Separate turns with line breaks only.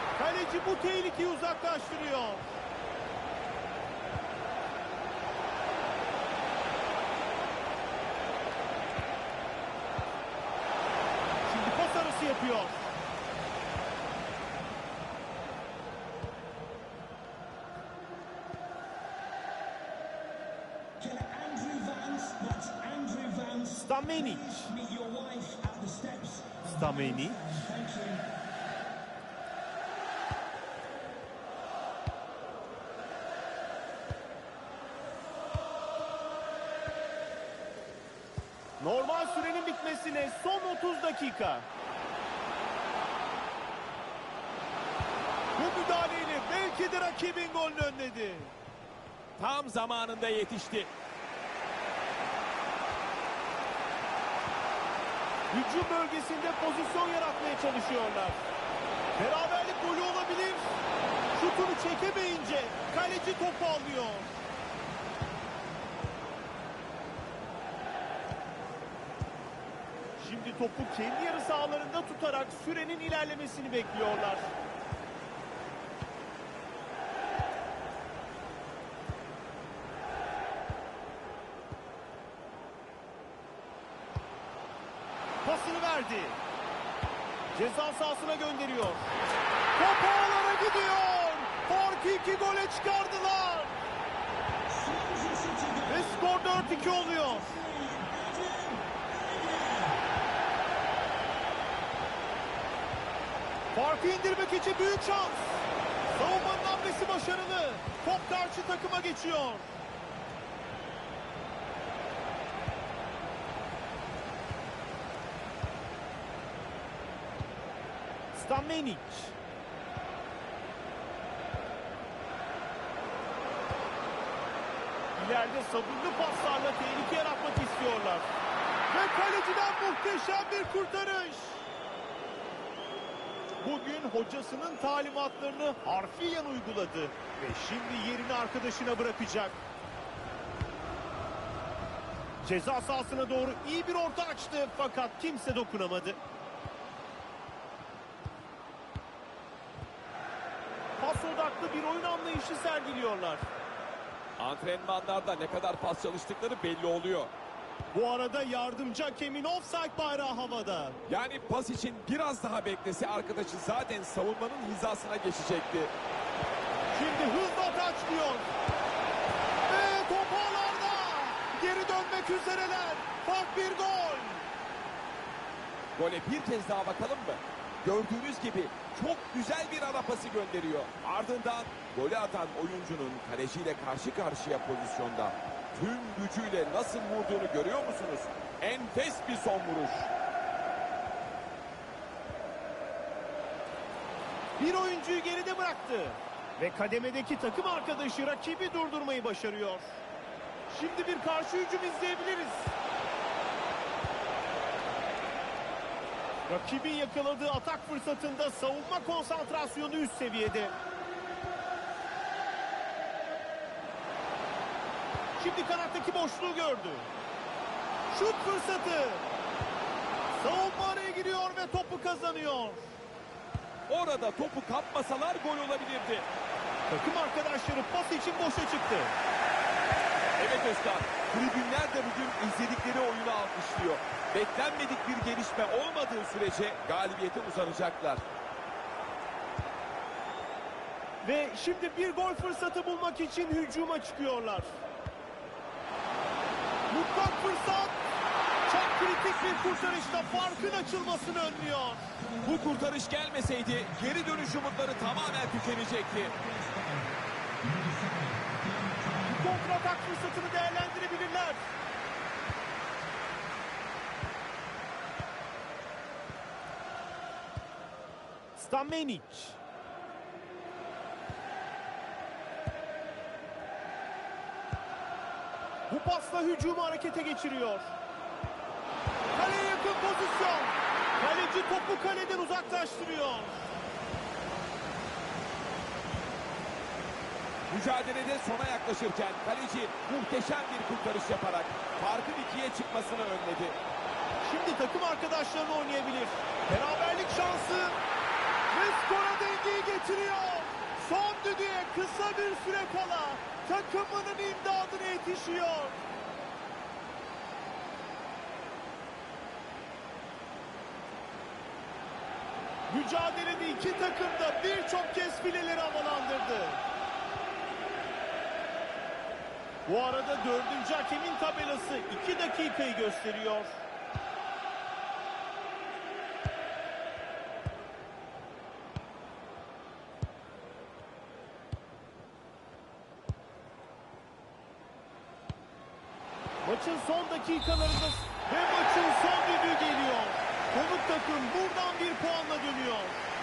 Kaleci bu tehlikeyi uzaklaştırıyor. Şimdi pas arası yapıyor. Stamenic.
You.
Normal sürenin bitmesine son 30 dakika. Bu müdahaleyle belki de rakibin golünü önledi.
Tam zamanında yetişti.
Hücum bölgesinde pozisyon yaratmaya çalışıyorlar. Beraberlik golü olabilir. Şutunu çekemeyince kaleci topu alıyor. Şimdi topu kendi yarı sahalarında tutarak sürenin ilerlemesini bekliyorlar. Pasını verdi. Ceza sahasına gönderiyor. Top ağlara gidiyor. Farkı iki gole çıkardılar. Ve skor 4-2 oluyor. Farkı indirmek için büyük şans. Savunmanın hamlesi başarılı. Top karşı takıma geçiyor. Stamenic. İleride sabırlı paslarla tehlike yaratmak istiyorlar. Ve kaleciden muhteşem bir kurtarış. Bugün hocasının talimatlarını harfiyen uyguladı. Ve şimdi yerini arkadaşına bırakacak. Ceza sahasına doğru iyi bir orta açtı fakat kimse dokunamadı. Pas odaklı bir oyun anlayışı sergiliyorlar.
Antrenmanlarda ne kadar pas çalıştıkları belli oluyor.
Bu arada yardımcı hakemin offside bayrağı havada.
Yani pas için biraz daha beklese arkadaşı zaten savunmanın hizasına geçecekti.
Şimdi hızla ataç diyor. Ve top ağlarda. Geri dönmek üzereler. Fark bir gol.
Gole bir kez daha bakalım mı? Gördüğünüz gibi çok güzel bir ara pası gönderiyor. Ardından golü atan oyuncunun kaleciyle karşı karşıya pozisyonda tüm gücüyle nasıl vurduğunu görüyor musunuz? Enfes bir son vuruş.
Bir oyuncuyu geride bıraktı. Ve kademedeki takım arkadaşı rakibi durdurmayı başarıyor. Şimdi bir karşı hücum izleyebiliriz. Rakibin yakaladığı atak fırsatında savunma konsantrasyonu üst seviyede. Şimdi kanattaki boşluğu gördü. Şut fırsatı. Savunma araya giriyor ve topu kazanıyor.
Orada topu kapmasalar gol olabilirdi.
Takım arkadaşları pas için boşa çıktı.
Evet Özkan, tribünler de bugün izledikleri oyunu alkışlıyor. Beklenmedik bir gelişme olmadığı sürece galibiyete uzanacaklar.
Ve şimdi bir gol fırsatı bulmak için hücuma çıkıyorlar. Mutlak fırsat. Çok kritik bir kurtarışla farkın açılmasını önlüyor.
Bu kurtarış gelmeseydi geri dönüş umutları tamamen tükenecekti.
Kontratak fırsatını değerlendirebilirler. Stamenic. pasla hücumu harekete geçiriyor. Kaleye yakın pozisyon. Kaleci topu kaleden uzaklaştırıyor.
Mücadelede sona yaklaşırken kaleci muhteşem bir kurtarış yaparak farkın ikiye çıkmasını önledi.
Şimdi takım arkadaşlarını oynayabilir. Beraberlik şansı ve skora dengeyi getiriyor. Son düdüğe kısa bir süre kala takımının imdadına yetişiyor. Mücadelede iki takım da birçok kez fileleri havalandırdı. Bu arada dördüncü hakemin tabelası iki dakikayı gösteriyor. Maçın son dakikalarında ve maçın son düdüğü geliyor. Konuk takım buradan bir puanla dönüyor.